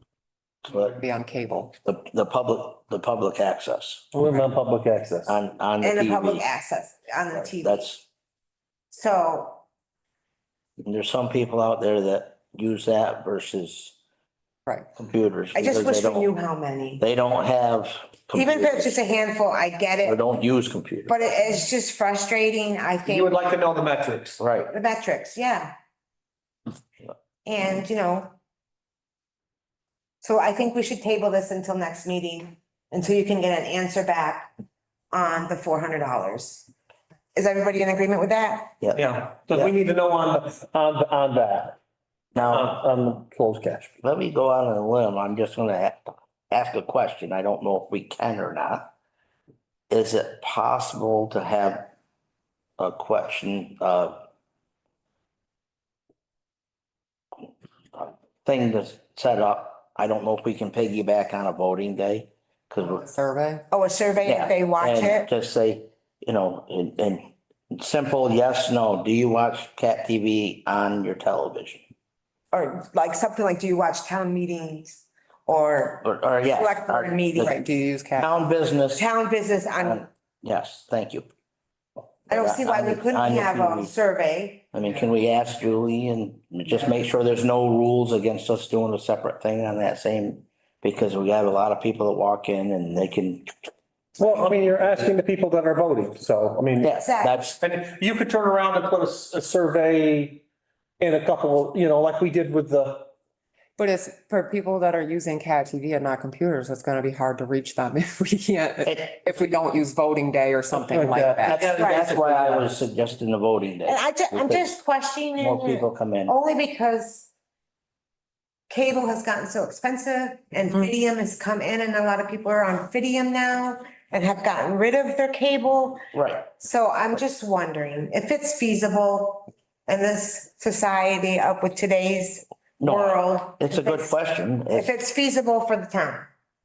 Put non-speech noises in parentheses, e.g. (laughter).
But Be on cable. the, the public, the public access We're on public access. on, on the And the public TV. access on the TV. That's, So, there's some people out there that use that versus Right. computers. I just because wish they we don't- knew how many. They don't have. Even if it's computers, just a handful, I get Or it, don't use computers. but it is just frustrating, I think. like to know the metrics. Right, The metrics, yeah. And, you know. So I think we should table this until next meeting, until you can get an answer back on the four hundred dollars. Is everybody in agreement with that? Yeah, because we need to know on, on, on that, on, now, on the closed cash. let me go out on a limb, I'm just gonna a- ask a question, I don't know if we can or not. Is it possible to have a question, uh, thing to set up, I don't know if we can piggyback on a voting day, cause we're Survey. Oh, a survey Yeah, if they watch and it? Just say, you know, and, and simple yes, no, do you watch cat TV on your television? Or like something like, do you watch town meetings or Or, or yes. Select board or- meeting. Right, do you use cat? Town business, town business on? Um, yes, thank you. I don't see why On we your- on couldn't your have um, a TV. survey. I mean, can we ask Julie and just make sure there's no rules against us doing a separate thing on that same? Because we have a lot of people that walk in and they can, Well, I mean, you're asking the people that are voting, so, I mean. yes, that's, And you could turn around and put a, s- a survey in a couple, you know, like we did with the, But it's for people that are using CAT TV and not computers, it's gonna be hard to reach them (laughs) if we can't, it- if we don't use voting day or something like that. that's, that's why I was suggesting the voting And day. I Oh. ju- I'm just questioning. More people come in. Only because cable has gotten so expensive and Mhm. Fidium has come in and a lot of people are on Fidium now and have gotten rid of their cable. Right, So I'm just wondering if it's feasible in this society up with today's no, world. it's a if good question. If It's- it's feasible for the town.